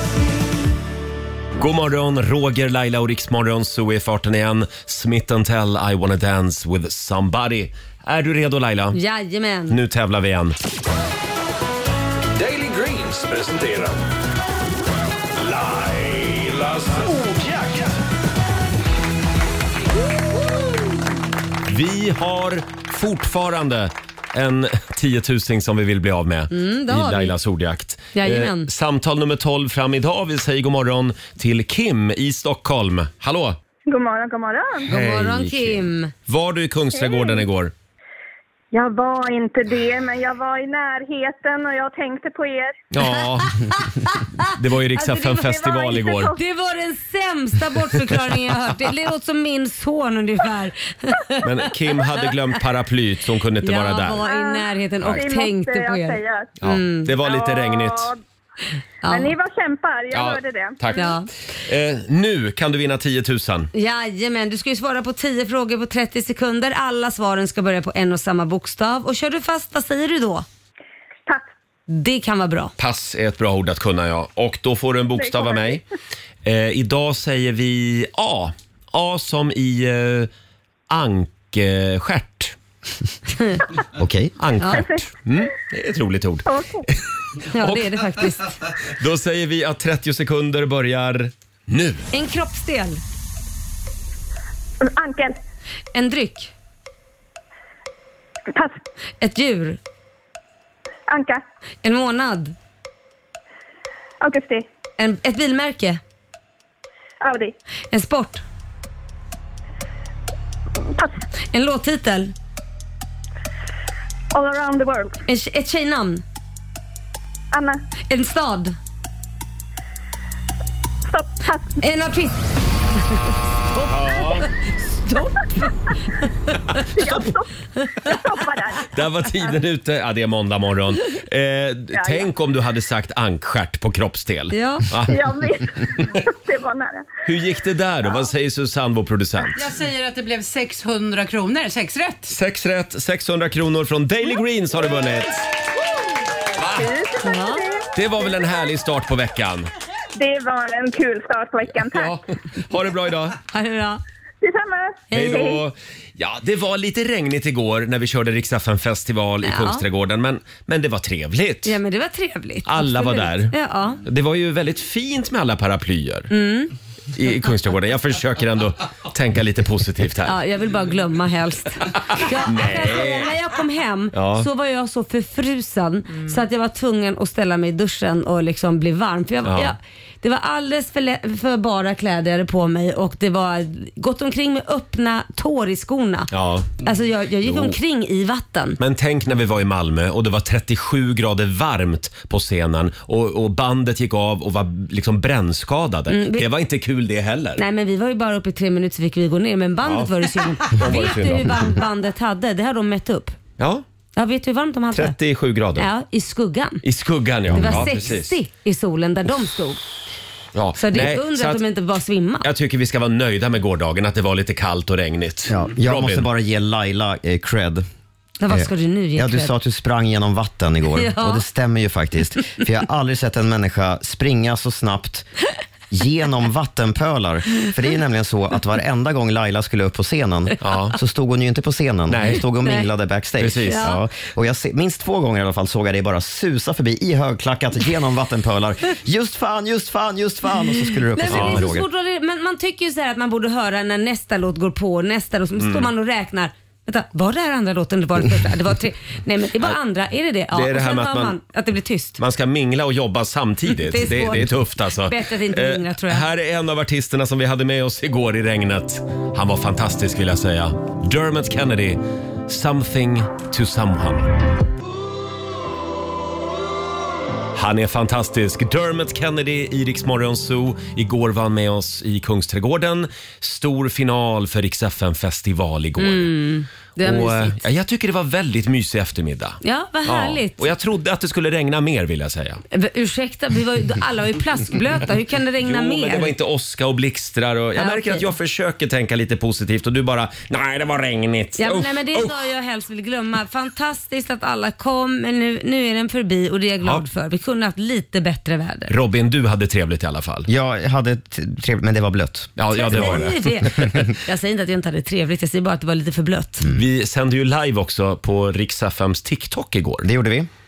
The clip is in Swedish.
God morgon, Roger, Laila och Riksmorgon. Så är farten igen. Smith Tell, I wanna dance with somebody. Är du redo Laila? Jajamän. Nu tävlar vi igen. Daily Greens presenterar Lailas ordjakt. Vi har fortfarande en tiotusing som vi vill bli av med Mm, det har i vi. Lailas ordjakt. Eh, Jajamän. samtal nummer 12 fram idag. Vi säger god morgon till Kim i Stockholm. Hallå! God morgon, god morgon. God Hej, morgon Kim. Var du i Kungsträdgården igår? Jag var inte det, men jag var i närheten och jag tänkte på er. Ja, det var ju Rix Alltså, det var- det var festival inte igår. så- Det var den sämsta bortförklaringen jag hört. Det låter som min son ungefär. Men Kim hade glömt paraplyt så hon kunde inte vara Jag där. var mm. i närheten och det tänkte måste jag på er. säga. Ja, det var lite regnigt. Ja, Ja. Men ni var kämpar, jag hörde det. tack. Ja. Eh, nu kan du vinna 10 000. Jajamän, du ska ju svara på 10 frågor på 30 sekunder. Alla svaren ska börja på en och samma bokstav. Och kör du fast, vad säger du då? Tack. Det kan vara bra. Pass är ett bra ord att kunna, ja. Och då får du en bokstav av mig. Eh, idag säger vi A. A som i eh, ankstjärt. Okej. Ankstjärt. Mm, det är ett roligt ord. Okej. Ja, det är det faktiskt. Då säger vi att 30 sekunder börjar nu. En kroppsdel, Ankel. en dryck, Pass. ett djur, Anka. en månad, Augusti. en, ett bilmärke, Audi. en sport, Pass. en låttitel, All around the world. en, tje- ett tjejnamn, Anna. en stad, Stopp. Pass. en artist. Stoppa där. Där var tiden ute. Ja, det är måndag morgon. Eh, Tänk om du hade sagt ankstjärt på kroppsdel. Ja. Va? Jag vet. Det var nära. Hur gick det där då? Vad säger Susanne, vår producent? Jag säger att det blev 600 kronor, sex rätt. Sex rätt, 600 kronor från Daily Greens har du vunnit. Ja. Det var väl en härlig start på veckan? Det var en kul start på veckan. Tack. Ja, ha det bra idag. Ja, det är bra. Detsamma. Hej då. Ja, det var lite regnigt igår när vi körde Riksaffen festival i Ja. Kungsträdgården, men, men det var trevligt. Ja, men det var trevligt. Alla var Absolut. där. Ja. Det var ju väldigt fint med alla paraplyer Mm. i, i Kungsträdgården. Jag försöker ändå tänka lite positivt här. Ja, jag vill bara glömma helst. Jag, Nej. När jag kom hem Ja. Mm. så var jag så förfrusen så att jag var tvungen att ställa mig i duschen och liksom bli varm. För jag, Ja. jag, det var alldeles för, lä- för bara kläder jag hade på mig och det var gått omkring med öppna tår i skorna. Ja. Alltså jag, jag gick omkring i vatten. Men tänk när vi var i Malmö och det var 37 grader varmt på scenen och, och bandet gick av och var liksom brännskadade. Mm, vi- Det var inte kul det heller. Nej men vi var ju bara uppe i tre minuter så fick vi gå ner men bandet Ja. var det synd var det Vet synd du om. hur varmt bandet hade? Det har de mätt upp. Ja, Ja, vet du hur varmt de hade? 37 grader. Ja, i skuggan. I skuggan ja. Det var ja, 60 precis. i solen där de stod. Ja. Så det är Nej, ett så under att att de inte bara svimmar. Jag tycker vi ska vara nöjda med gårdagen, att det var lite kallt och regnigt. Ja, jag Robin. måste bara ge Laila eh, cred. Men vad ska du nu, Ja, du Rickard? sa att du sprang genom vatten igår Ja. och det stämmer ju faktiskt. För jag har aldrig sett en människa springa så snabbt genom vattenpölar. För det är ju nämligen så att varenda gång Laila skulle upp på scenen så stod hon ju inte på scenen. Hon stod och Nej. minglade backstage. Precis. Ja. Ja. Och jag se, minst två gånger i alla fall såg jag dig bara susa förbi i högklackat genom vattenpölar. Just fan, just fan, just fan. Och så skulle du upp på Nej, men, scenen det med är så Roger. svårt att, hålla- men man tycker ju så här att man borde höra när nästa låt går på och nästa låt. Så Mm. står man och räknar. Vänta, var det här andra låten eller var det första? Det var tre. Nej men det var andra, är det det? Ja, Det är det och här sen med hör att man- att det blir tyst. Man ska mingla och jobba samtidigt. Det är det, svårt. det är tufft alltså. Bättre att inte Eh, mingla, tror jag. Här är en av artisterna som vi hade med oss igår i regnet. Han var fantastisk vill jag säga. Dermot Kennedy, “Something to someone”. Han är fantastisk. Dermot Kennedy i Rix Morgon Zoo. Igår var han med oss i Kungsträdgården. Stor final för Rix festival igår. Mm, det är Och, eh, mysigt. ja, jag tycker det var väldigt mysig eftermiddag. Ja, vad härligt. Och jag trodde att det skulle regna mer vill jag säga. Eh, Ursäkta, vi var ju, alla var ju plastblöta. Hur kan det regna jo, mer? men det var inte åska och blixtrar. Och jag Ja, märker okej. att jag försöker tänka lite positivt och du bara, nej det var regnigt. Ja, men, Usch, nej, men det är usch." idag jag helst vill glömma. Fantastiskt att alla kom, men nu, nu är den förbi och det är jag glad Ja. för. Vi kunde haft lite bättre väder. Robin, du hade trevligt i alla fall. Mm. Jag hade trevligt, men det var blött. Ja, ja det var Nej, det. Jag säger inte att jag inte hade det trevligt, jag säger bara att det var lite för blött. Vi sände ju live också på Riks-FMs TikTok igår. Det gjorde vi.